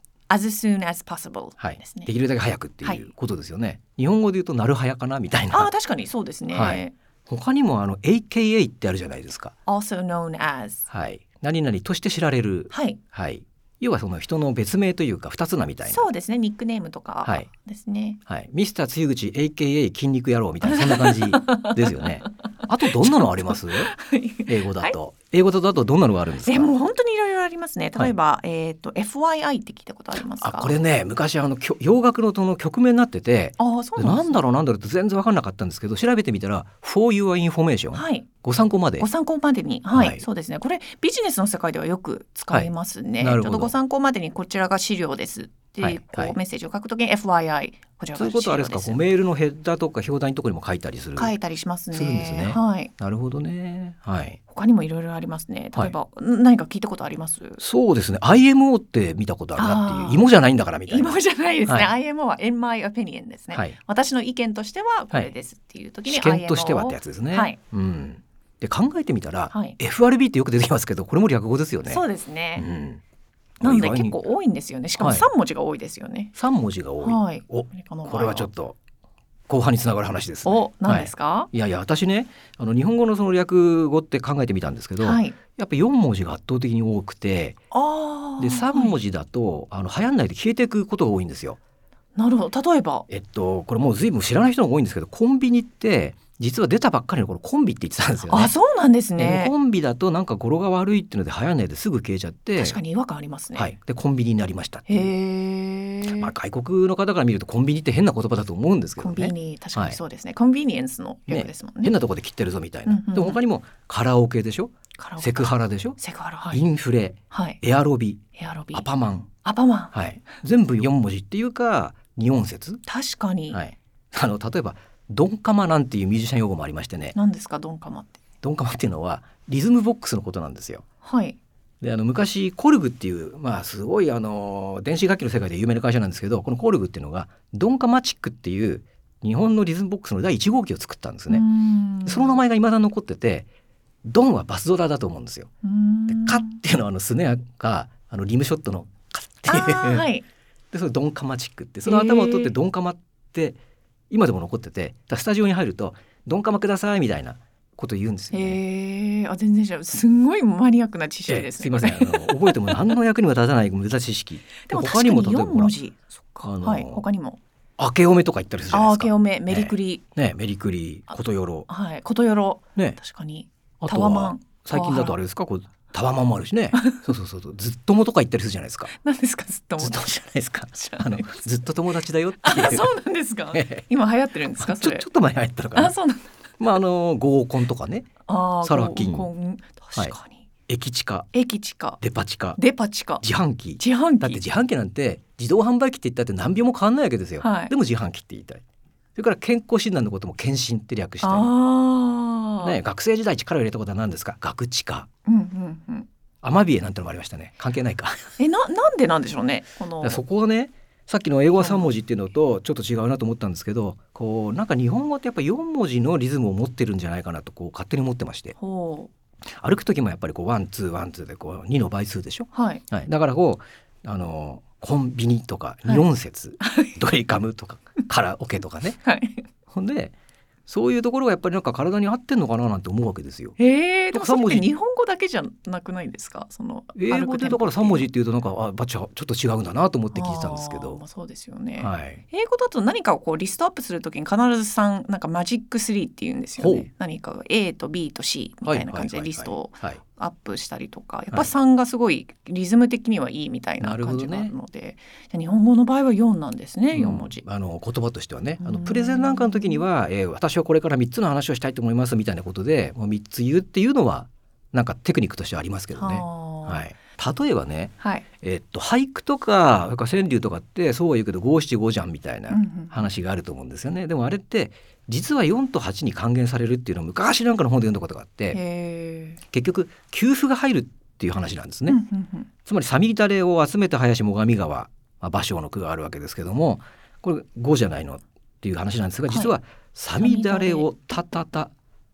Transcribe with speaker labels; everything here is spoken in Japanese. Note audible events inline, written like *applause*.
Speaker 1: as soon as possible
Speaker 2: はい
Speaker 1: ですね
Speaker 2: で。きるだけ早くって
Speaker 1: はいいう
Speaker 2: ことですよね。日本語で言うとなる早かなみたい
Speaker 1: ああ
Speaker 2: な。
Speaker 1: 確かにそうですね。
Speaker 2: はい他にもあの AKA ってあるじゃないですか。
Speaker 1: also known as
Speaker 2: はい。何々として知られる。
Speaker 1: はい
Speaker 2: はい。要はその人の別名というか二つ名みたいな。
Speaker 1: そうですねニックネームと
Speaker 2: は
Speaker 1: か
Speaker 2: い
Speaker 1: ですね。
Speaker 2: はい。ミスター露口 AKA 筋肉野郎みたいなそんな感じです
Speaker 1: *laughs*
Speaker 2: よね。あとどんなのあります？英語だと、英語だとあとどんなのがあるんです
Speaker 1: え
Speaker 2: か？
Speaker 1: もう本当にいろいろありますね。例えば、えっ、と FYI って聞いたことありますか。
Speaker 2: あこれね昔あのきょ洋楽のその曲名になってて。
Speaker 1: あーそう
Speaker 2: で
Speaker 1: なん
Speaker 2: な
Speaker 1: です
Speaker 2: んだろうなんだろうって全然分かんなかったんですけど調べてみたら「For Your Information」
Speaker 1: はい。
Speaker 2: ご参考まで
Speaker 1: ご参考までに、はい、
Speaker 2: はい
Speaker 1: そうですね。これビジネスの世界ではよく使いますね。
Speaker 2: はいなる
Speaker 1: ち
Speaker 2: ほ
Speaker 1: ょっと
Speaker 2: ど
Speaker 1: ご参考までにこちらが資料ですって、
Speaker 2: はい
Speaker 1: こ
Speaker 2: は
Speaker 1: う
Speaker 2: い
Speaker 1: メッセージを書くときに FYI こちら
Speaker 2: そう
Speaker 1: が
Speaker 2: いうこ
Speaker 1: 資
Speaker 2: とはあ
Speaker 1: 料
Speaker 2: れです
Speaker 1: で
Speaker 2: か
Speaker 1: す
Speaker 2: こう。メールのヘッダーとか表題のところにも書いたりする
Speaker 1: 書いたりしますね。
Speaker 2: するんですね
Speaker 1: はい。
Speaker 2: なるほどねはい
Speaker 1: 他にもいろいろありますね。
Speaker 2: は
Speaker 1: 例
Speaker 2: い
Speaker 1: えば、ん何か聞いたことあります？
Speaker 2: そうですね IMO って見たことあるなって
Speaker 1: あー
Speaker 2: いう芋じゃないんだからみたいな
Speaker 1: 今じゃないですね。
Speaker 2: は
Speaker 1: IMO は in my opinion ですね。
Speaker 2: はい
Speaker 1: 私の意見としてはこれですっていう時に
Speaker 2: 試
Speaker 1: IMO を、
Speaker 2: 験としてはってやつですね、
Speaker 1: はい
Speaker 2: うん、で考えてみたら、
Speaker 1: はい
Speaker 2: FRB ってよく出てきますけどこれも略語ですよね
Speaker 1: そうですね。
Speaker 2: うん、
Speaker 1: なので
Speaker 2: 意外
Speaker 1: 結
Speaker 2: に
Speaker 1: 構多いんですよね。しかも
Speaker 2: はい
Speaker 1: 三文字が多いですよね。
Speaker 2: 三文字が多い、
Speaker 1: はい
Speaker 2: お
Speaker 1: アメリカの場合
Speaker 2: これはちょっと後半につながる話ですね
Speaker 1: お、何です
Speaker 2: か、
Speaker 1: か？
Speaker 2: はい、いやいや私ねあの日本語のその略語って考えてみたんですけど、
Speaker 1: はい。
Speaker 2: やっぱ四文字が圧倒的に多くて
Speaker 1: ああ。
Speaker 2: で三
Speaker 1: はい
Speaker 2: 文字だと、あの流行んないで消えていくことが多いんですよ。
Speaker 1: なるほど。例えば。
Speaker 2: えっとこれもう随分知らない人が多いんですけどコンビニって実は出たばっかりの頃コンビって言ってたんですよね。
Speaker 1: あ、そうなんです
Speaker 2: で
Speaker 1: ね。
Speaker 2: コンビだとなんか語呂が悪いっていうので流行んないですぐ消えちゃって
Speaker 1: 確かに違和感ありますね。
Speaker 2: はい、でコンビニになりましたっていう
Speaker 1: へえ。
Speaker 2: まあ、外国の方から見るとコンビニって変な言葉だと思うんですけ
Speaker 1: コ
Speaker 2: ど
Speaker 1: ン
Speaker 2: ね
Speaker 1: ビニ、確かにそうですね。コンビニエンスの略ですもんね。
Speaker 2: 変なとこで切ってるぞみたいな、
Speaker 1: うんうんうん
Speaker 2: でも他にもカラオケでしょ
Speaker 1: カラオケ
Speaker 2: セクハラでしょ、
Speaker 1: セクハラ。は
Speaker 2: イ
Speaker 1: い。
Speaker 2: ンフレ
Speaker 1: はい。
Speaker 2: エアロビ
Speaker 1: エアロビ
Speaker 2: ア。パマン、
Speaker 1: アパマン。
Speaker 2: はい、全部4文字っていうか2音節、
Speaker 1: 確かに。
Speaker 2: はい、あの例えばドンカマなんていうミュージシャン用語もありましてね
Speaker 1: 何ですか、ドンカマって。
Speaker 2: ドンカマっていうのはリズムボックスのことなんですよ。
Speaker 1: はい。
Speaker 2: であの昔コルグっていう、まあ、すごいあの電子楽器の世界で有名な会社なんですけどこのコルグっていうのがドンカマチックっていう日本のリズムボックスの第1号機を作ったんですね。その名
Speaker 1: 前。
Speaker 2: 前が未だ残っててドンはバスドラだと思うんですよ。
Speaker 1: うーん
Speaker 2: でカっていうのはあのスネアかあのリムショットのカ
Speaker 1: あ
Speaker 2: っていう、
Speaker 1: ーはい。
Speaker 2: *laughs* でそのドンカマチックってその頭を取ってドンカマって今でも残っててだからスタジオに入ると「ドンカマください」みたいなこと言うんですよね。
Speaker 1: へえ。あ、全然知らない。すんごいマニアックな知識
Speaker 2: ええ
Speaker 1: ですね。
Speaker 2: すいません。あの覚えても何の役にも立たない無駄知識。
Speaker 1: *laughs* でも
Speaker 2: で
Speaker 1: 確かに
Speaker 2: 例えば
Speaker 1: 4
Speaker 2: ほら
Speaker 1: 文字。そっか。
Speaker 2: あのー
Speaker 1: はい。他にも。
Speaker 2: 明けおめとか言ったりするじゃない
Speaker 1: あ
Speaker 2: で
Speaker 1: ー、
Speaker 2: す
Speaker 1: け
Speaker 2: か。
Speaker 1: おめ、メリクリ。
Speaker 2: ねメリクリことよろ
Speaker 1: はい。ことよろ。
Speaker 2: ね
Speaker 1: 確かに。
Speaker 2: あ
Speaker 1: タ
Speaker 2: と
Speaker 1: ワマ
Speaker 2: は
Speaker 1: ン。
Speaker 2: 最近だとあれですかこうタワマンもある
Speaker 1: *laughs*
Speaker 2: しね。そうそうそうそうずっともとか言ったりするじゃないですか。
Speaker 1: 何ですかずっと思
Speaker 2: ず
Speaker 1: っ
Speaker 2: ってともじゃないで
Speaker 1: *laughs*
Speaker 2: すか。
Speaker 1: 知らな
Speaker 2: あの
Speaker 1: い
Speaker 2: ずっと友達だよっていう。
Speaker 1: あそうなんですか
Speaker 2: *laughs* ええ
Speaker 1: 今流行ってるんですか
Speaker 2: ち
Speaker 1: そ
Speaker 2: ょ
Speaker 1: れ
Speaker 2: ちょっと前に入ったのか
Speaker 1: あ
Speaker 2: な。
Speaker 1: そうなんだ
Speaker 2: まああの合コンとかね、
Speaker 1: あー
Speaker 2: サラ金
Speaker 1: 合コン確かに
Speaker 2: 駅地下、
Speaker 1: 駅地下
Speaker 2: デパ地下、
Speaker 1: デパ地下
Speaker 2: 自販機。
Speaker 1: 自販
Speaker 2: だって
Speaker 1: 機
Speaker 2: 自販機なんて自動販売機って言ったって何秒も変わんないわけですよ、
Speaker 1: はい
Speaker 2: でも自販機って言いたいそれから健康診断のことも健診って略して
Speaker 1: ああ
Speaker 2: ね、学生時代力を入れたことは何ですか学知か
Speaker 1: うんうんうん
Speaker 2: アマビエなんてのもありましたね関係な
Speaker 1: *laughs*
Speaker 2: いかだか
Speaker 1: えななんでなんでしょうねこの
Speaker 2: らそこはねさっきの英語は3文字っていうのとちょっと違うなと思ったんですけどこうなんか日本語ってやっぱ4文字のリズムを持ってるんじゃないかなとこう勝手に思ってまして
Speaker 1: ほ
Speaker 2: 歩く時もやっぱりこうワンツーワンツーでこう2の倍数でしょ、
Speaker 1: うはい
Speaker 2: はい、だからこうあのコンビニとか
Speaker 1: はい
Speaker 2: 2音節、ドリカムと
Speaker 1: *laughs*
Speaker 2: かカラオケとかね
Speaker 1: はい
Speaker 2: ほんでそういうところがやっぱりなんか体に合ってんのかななんて思うわけですよ。
Speaker 1: えー、でもそれっ
Speaker 2: 三文
Speaker 1: て
Speaker 2: 字
Speaker 1: 日本語だけじゃなくないですかその
Speaker 2: 英語でだから3文字っていうとなんかあバッチャちょっと違うんだなと思って
Speaker 1: て
Speaker 2: 聞いてたんですけど
Speaker 1: まあ、そうですよね、
Speaker 2: はい、
Speaker 1: 英語だと何かをこうリストアップするときに必ず三なんかマジック3って言うんですよ
Speaker 2: ほう
Speaker 1: ね。何かが A と B と C みたいな感じでリストを
Speaker 2: はいはい
Speaker 1: アップしたりとかやっぱ
Speaker 2: はい
Speaker 1: 3がすごいリズム的にはいいみたいな
Speaker 2: なるほ
Speaker 1: 感
Speaker 2: ど
Speaker 1: じ
Speaker 2: ね
Speaker 1: があるので、じゃあ日本語の場合は4なんですね
Speaker 2: はい
Speaker 1: 4文字。
Speaker 2: うんあの言葉としてはねあの
Speaker 1: うん
Speaker 2: プレゼンなんかの時には、えー私はこれから3つの話をしたいと思いますみたいなことでもう3つ言うっていうのはなんかテクニックとしてはありますけどね。
Speaker 1: は、
Speaker 2: はいい、例えばね、
Speaker 1: はい
Speaker 2: えっと、俳句とかそれから川柳とかってそうは言うけど五七五じゃんみたいな
Speaker 1: うんうん
Speaker 2: 話があると思うんですよね。でもあれって実は4と8に還元されるっていうのを昔なんかの本で読んだことがあって
Speaker 1: へー
Speaker 2: 結局給付が入るっていう話なんですね。
Speaker 1: うんうんうん
Speaker 2: つまりサミダレを集めた林最上川、まあ、芭蕉の句があるわけですけどもこれ5じゃないのっていう話なんですが
Speaker 1: はい
Speaker 2: 実はサミダレをたたた